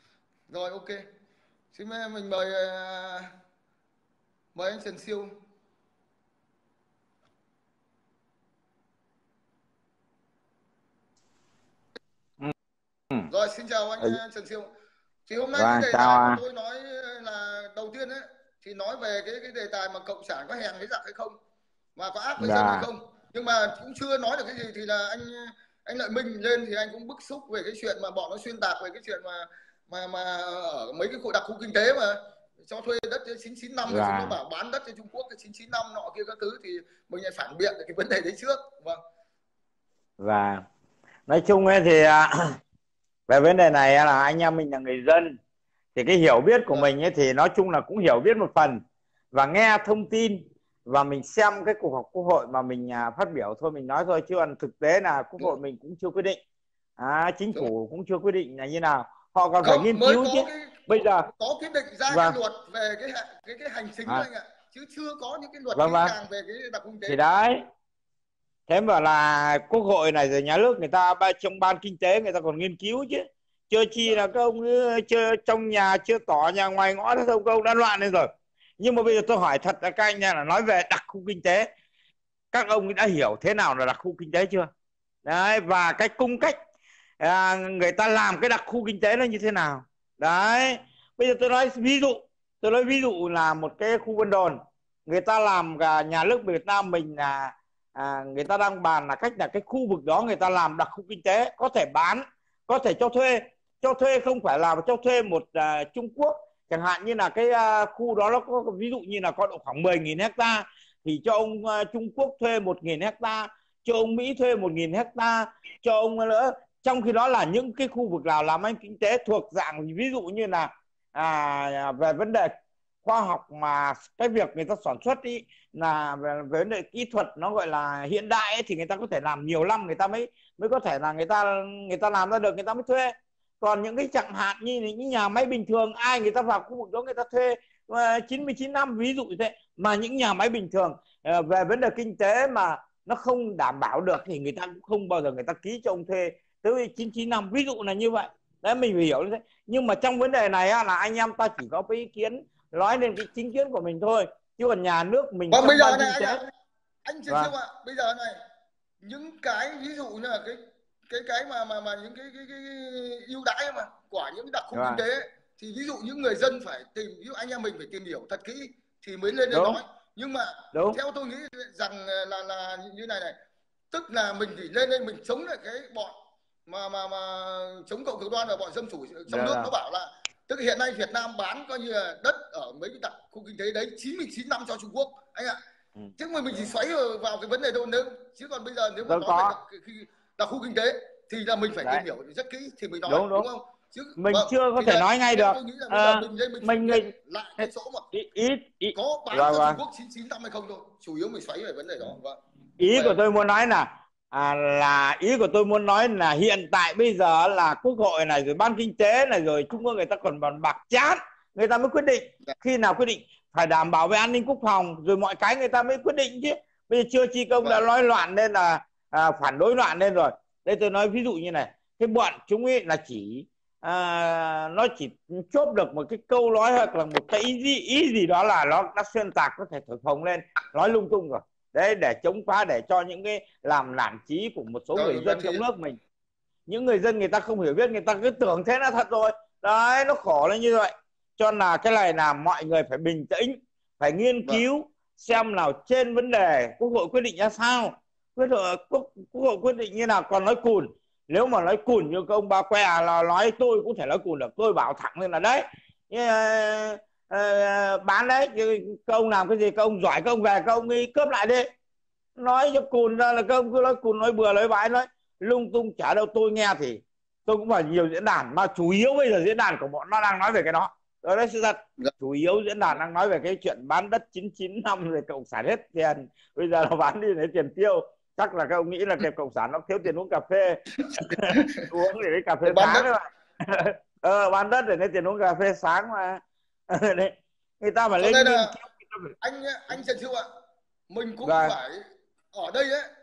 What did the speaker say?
rồi ok xin mình mời mời anh Trần Siêu ừ. rồi xin chào anh ừ. Trần Siêu thì hôm nay vâng, cái đề tài mà tôi nói là đầu tiên ấy thì nói về cái cái đề tài mà cộng sản có hèn với giặc hay không và có ác với dạ. dân hay không nhưng mà cũng chưa nói được cái gì thì là anh anh lợi minh lên thì anh cũng bức xúc về cái chuyện mà bọn nó xuyên tạc về cái chuyện mà mà mà ở mấy cái khu đặc khu kinh tế mà cho thuê đất 995 rồi chúng nó bảo bán đất cho Trung Quốc cái 995 nọ kia các thứ thì mình lại phản biện cái vấn đề đấy trước vâng và nói chung ấy thì à, về vấn đề này là anh em mình là người dân. Thì cái hiểu biết của vâng. mình ấy thì nói chung là cũng hiểu biết một phần. Và nghe thông tin và mình xem cái cuộc họp quốc hội mà mình à, phát biểu thôi mình nói thôi chứ còn thực tế là quốc hội mình cũng chưa quyết định. À, chính phủ cũng chưa quyết định là như nào. Họ còn phải nghiên cứu chứ. cái, bây giờ có quyết định ra vâng. cái luật về cái cái cái hành chính à. anh ạ chứ chưa có những cái luật vâng, vâng. về cái đặc kinh tế. Thì đấy. Thế mà là quốc hội này rồi nhà nước người ta trong ban kinh tế người ta còn nghiên cứu chứ. Chưa chi là các ông chưa trong nhà chưa tỏ nhà ngoài ngõ thế không các ông đã loạn lên rồi nhưng mà bây giờ tôi hỏi thật là các anh là nói về đặc khu kinh tế. Các ông đã hiểu thế nào là đặc khu kinh tế chưa? Đấy và cái cung cách à, người ta làm cái đặc khu kinh tế nó như thế nào? Đấy bây giờ tôi nói ví dụ tôi nói ví dụ là một cái khu vân đồn. Người ta làm cả nhà nước Việt Nam mình là à, người ta đang bàn là cách là cái khu vực đó người ta làm đặc khu kinh tế có thể bán có thể cho thuê. Cho thuê không phải là cho thuê một à, Trung Quốc chẳng hạn như là cái uh, khu đó nó có ví dụ như là có độ khoảng 10.000 hecta thì cho ông uh, Trung Quốc thuê 1.000 hecta cho ông Mỹ thuê 1.000 hecta cho ông à, nữa trong khi đó là những cái khu vực nào làm anh kinh tế thuộc dạng ví dụ như là à, về vấn đề khoa học mà cái việc người ta sản xuất ý là về, về vấn đề kỹ thuật nó gọi là hiện đại ấy, thì người ta có thể làm nhiều năm người ta mới mới có thể là người ta người ta làm ra được người ta mới thuê còn những cái chẳng hạn như những nhà máy bình thường ai người ta vào khu vực đó người ta thuê 99 ờ, năm ví dụ như thế. Mà những nhà máy bình thường ờ, về vấn đề kinh tế mà nó không đảm bảo được thì người ta cũng không bao giờ người ta ký cho ông thuê tới 99 năm. Ví dụ là như vậy. Đấy mình phải hiểu như thế. Nhưng mà trong vấn đề này á, là anh em ta chỉ có cái ý kiến nói lên cái chính kiến của mình thôi. Chứ còn nhà nước mình vâng, bây giờ này anh, anh, anh Trần vâng. ạ. Bây giờ này những cái ví dụ như là cái cái cái mà mà mà những cái cái, cái, cái ưu đãi mà của những đặc khu vâng. kinh tế thì ví dụ những người dân phải tìm ví dụ anh em mình phải tìm hiểu thật kỹ thì mới lên để nói nhưng mà Đúng. theo tôi nghĩ rằng là là như này này tức là mình chỉ lên đây mình chống lại cái bọn mà mà mà chống cộng cực đoan và bọn dân chủ trong nước dạ. nó bảo là tức hiện nay Việt Nam bán coi như là đất ở mấy cái đặc khu kinh tế đấy 99 năm cho Trung Quốc anh ạ ừ. chứ mà mình chỉ xoáy vào cái vấn đề đâu nếu chứ còn bây giờ nếu mà nói về đặc, đặc khu kinh tế thì là mình phải tìm hiểu rất kỹ thì mình nói đúng, đúng. đúng không chứ mình vâng, chưa có thể nói ngay được à, mình, mình, mình, mình lại cái số mà ý, ý có bán rồi, cho Trung Quốc 99 năm hay không thôi chủ yếu mình xoáy về vấn đề đó vâng ý Vậy. của tôi muốn nói là à, là ý của tôi muốn nói là hiện tại bây giờ là quốc hội này rồi ban kinh tế này rồi trung ương người ta còn bàn bạc chán người ta mới quyết định dạ. khi nào quyết định phải đảm bảo về an ninh quốc phòng rồi mọi cái người ta mới quyết định chứ bây giờ chưa chi công đã vâng. nói loạn nên là à, phản đối loạn lên rồi. Đây tôi nói ví dụ như này. Cái bọn chúng ấy là chỉ à, nó chỉ chốt được một cái câu nói hoặc là một cái ý gì ý gì đó là nó đã xuyên tạc có thể thổi phồng lên nói lung tung rồi. Đấy để chống phá để cho những cái làm nản trí của một số Đó, người dân trong nước mình. Những người dân người ta không hiểu biết người ta cứ tưởng thế là thật rồi. Đấy nó khổ là như vậy. Cho là cái này là mọi người phải bình tĩnh phải nghiên vâng. cứu xem nào trên vấn đề quốc hội quyết định ra sao quyết hội quốc, quốc hội quyết định như nào? Còn nói cùn. Nếu mà nói cùn như các ông ba que là nói tôi cũng thể nói cùn được. Tôi bảo thẳng lên là đấy. Uh, bán đấy các ông làm cái gì? Các ông giỏi các ông về các ông đi cướp lại đi. Nói cho cùn ra là các ông cứ nói cùn nói bừa nói bãi nói. Lung tung chả đâu tôi nghe thì tôi cũng phải nhiều diễn đàn mà chủ yếu bây giờ diễn đàn của bọn nó đang nói về cái đó. Đó là sự thật. Dạ. chủ yếu diễn đàn đang nói về cái chuyện bán đất 99 năm rồi cộng sản hết tiền. Bây giờ nó bán đi lấy tiền tiêu chắc là các ông nghĩ là cái cộng sản nó thiếu tiền uống cà phê uống để lấy cà phê bán đấy mà ờ bán đất để lấy tiền uống cà phê sáng mà đấy người ta phải lên là anh anh Trần Siêu ạ mình cũng vâng. phải ở đây ấy